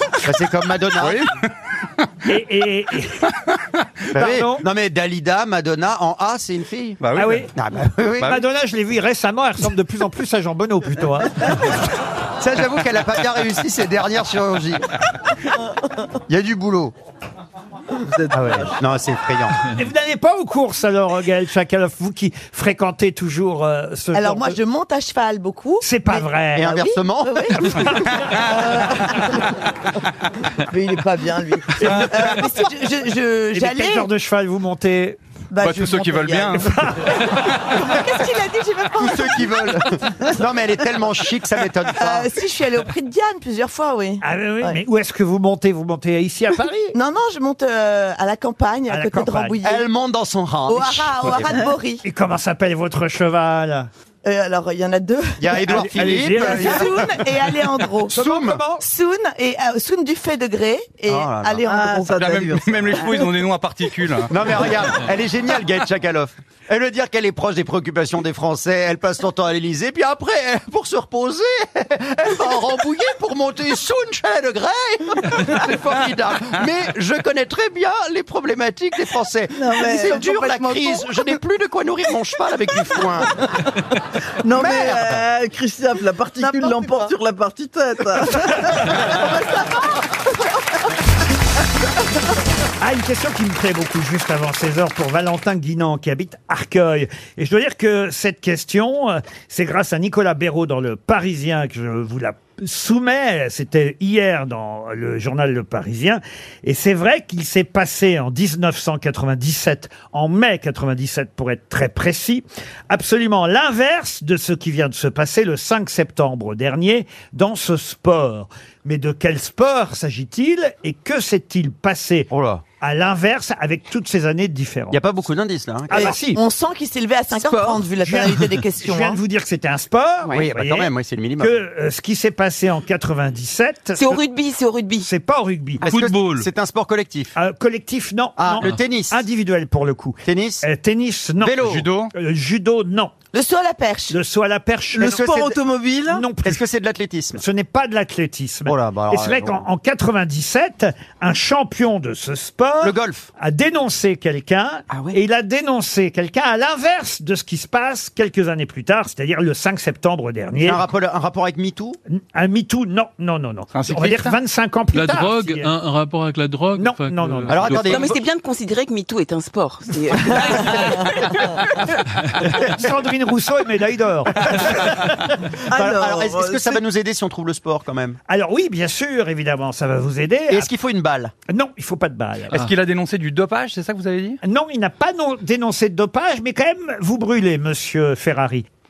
Ça, c'est comme Madonna. Et- et- et, Vous savez, Pardon non mais Dalida, Madonna, en A, c'est une fille. Bah Ah oui. Ah, bah, oui, oui. Bah, Madonna, je l'ai vue récemment, elle ressemble de plus en plus à Jean Bonneau plutôt. hein. Ça, j'avoue qu'elle a pas bien réussi ses dernières chirurgies. Il y a du boulot. Ah ouais. Non, c'est effrayant. Et vous n'allez pas aux courses alors, Gaël Chakalov, vous qui fréquentez toujours euh, ce genre Alors moi, de- je monte à cheval beaucoup. C'est pas mais- Et vrai. Ah oui, inversement. oui, oui. Euh, Mais il est pas bien, lui. Euh, mais si, je- je- je- Et mais J'allais... quel genre de cheval vous montez bah, Pas je tous ceux qui monte veulent bien. hein. bien. Qu'est-ce qu'il a dit J'ai même pas Tous ceux qui veulent. Non, mais elle est tellement chic, ça m'étonne pas. Euh, si, je suis allée au prix de Diane plusieurs fois, oui. Ah oui, oui, Ouais. mais où est-ce que vous montez Vous montez ici à Paris Non, non, je monte euh, à la campagne, À à, la côté campagne. de Rambouillet. Elle monte dans son ranch. Au haras, au haras de Bory. Et comment s'appelle votre cheval Euh, alors, il y en a deux. Il y a Édouard Allez- allez-y, Philippe. il y a- Soun et Aléandro. Soum. Soun et euh, Soun du fait degré et Oh là là. Aléandro. Ah, ça Là, doit même, dur. même les chevaux, ils ont des noms à particules. hein. Non mais regarde, elle est géniale, Gaëlle Chakalov. Elle veut dire qu'elle est proche des préoccupations des Français, elle passe son temps à l'Elysée, puis après, elle- pour se reposer, elle va en Rambouillet pour monter Sunshine de Grey. C'est formidable. Mais je connais très bien les problématiques des Français. Non, mais- C'est Ils sont dur la complètement crise, je n'ai plus de quoi nourrir mon cheval avec du foin. Non mais euh, Christophe, la particule N'importe l'emporte quoi. sur la partie tête. hein. Ah, une question qui me plaît beaucoup juste avant 16h pour Valentin Guinan qui habite Arcueil. Et je dois dire que cette question, euh, c'est grâce à Nicolas Béraud dans Le Parisien que je vous la soumets. C'était hier dans le journal Le Parisien. Et c'est vrai qu'il s'est passé en 1997, en mai 97 pour être très précis, absolument l'inverse de ce qui vient de se passer le 5 septembre dernier dans ce sport. Mais de quel sport s'agit-il et que s'est-il passé Oh là, à l'inverse avec toutes ces années de différence. il n'y a pas beaucoup d'indices là. hein. Ah Et bah si. On sent qu'il s'est levé à 5h30 vu la Je viens- tonalité des Je questions. viens hein. de vous dire que c'était un sport. Oui, vous Oui, bah, voyez, quand même, oui, c'est le minimum. Que euh, ce qui s'est passé en 97, C'est au rugby, c'est au rugby. c'est pas au rugby. Est-ce que Football. C'est un sport collectif. Euh, collectif, non. Ah, non. le tennis. Individuel pour le coup. Tennis Euh, tennis, non. Vélo. Judo Euh, judo, non. Le saut à la perche. Le saut à la perche, Le Est-ce que sport c'est- automobile. non plus. Est-ce que c'est de l'athlétisme Ce n'est pas de l'athlétisme. Oh là, bah alors, Et c'est vrai euh, qu'en bon. en 97, un champion de ce sport Le golf a dénoncé quelqu'un Ah ouais et il a dénoncé quelqu'un à l'inverse de ce qui se passe quelques années plus tard, c'est-à-dire le 5 septembre dernier. un rapport, un rapport avec MeToo Un MeToo, non, non, non, non. On un va dire cycliste, ça 25 ans plus La tard. drogue, si- un, un rapport avec la drogue Non, enfin, non, que- non, non. Alors attendez, Non mais c'est bien de considérer que MeToo est un sport. C'est- Sandrine Sandrine Rousseau est médaille d'or. Alors, est-ce est-ce que euh, ça va nous aider si on trouve le sport quand même Alors oui, bien sûr, évidemment, ça va vous aider. Et Est-ce qu'il faut une balle Non, il faut pas de balle. Est-ce qu'il a dénoncé du dopage, c'est ça que vous avez dit Non, il n'a pas non- dénoncé de dopage, mais quand même, vous brûlez, monsieur Ferrari.